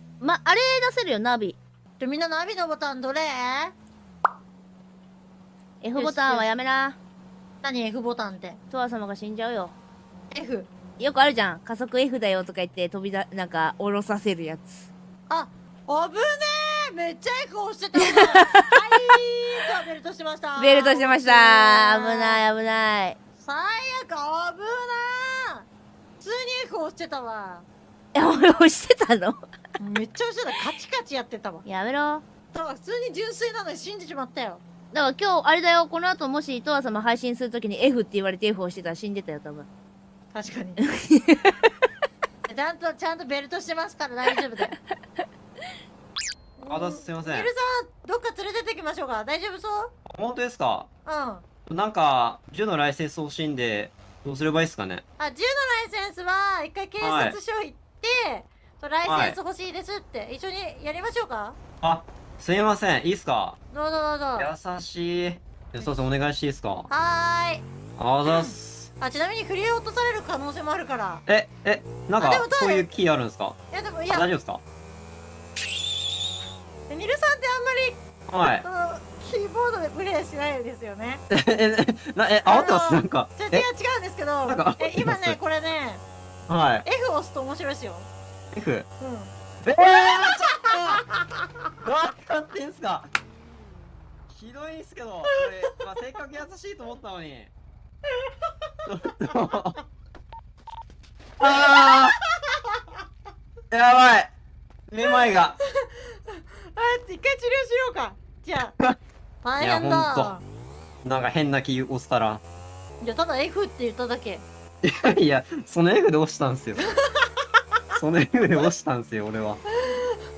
ま、あれ出せるよ、ナビ。じゃみんなナビのボタンどれ？F ボタンはやめな。何 F ボタンって？トア様が死んじゃうよ。F よくあるじゃん。加速 F だよとか言って飛びだ、なんか、降ろさせるやつ。あ危ねえめっちゃ F 押してたはいベルトしてましたベルトしてました危ない危ない。最悪危な普通に F 押してたわ。え、俺押してたの？めっちゃ押してた。カチカチやってたわ。やめろ。だから普通に純粋なのに信じちまったよ。だから今日、あれだよ、この後もし、トア様配信するときに F って言われて F 押してたら死んでたよ、多分。確かに。ちゃんとちゃんとベルトしてますから大丈夫だよ。あだすすいません。ベルさんどっか連れてってきましょうか。大丈夫そう？本当ですか？うん。なんか銃のライセンス欲しいんでどうすればいいですかね？あ銃のライセンスは一回警察署行って、とライセンス欲しいですって、一緒にやりましょうか？あすいません。いいっすか？どうぞどうぞ。優しい。そうそうお願いしていいですか？はーい。あざっす。あちなみに振り落とされる可能性もあるから。ええなんかそういうキーあるんですか？いやでもいあ大や丈夫ですか？ニルさんってあんまりはい。そのキーボードでプレイしないですよね。ええなえ煽ってますなんか。じゃ違うんですけどえ今ねこれねはい。F 押すと面白いですよ。F うん。えー、ちょっとわかってんすか？ひどいんすけどこれ、まあ、せっかく優しいと思ったのに。ちょっと。あー。やばい。めまいが。あ一回治療しようか。じゃあ 大変いやだなんか変なキー押したら。いやただ F って言っただけ。いやその F で押したんすよ。その F で押したんすよ俺は。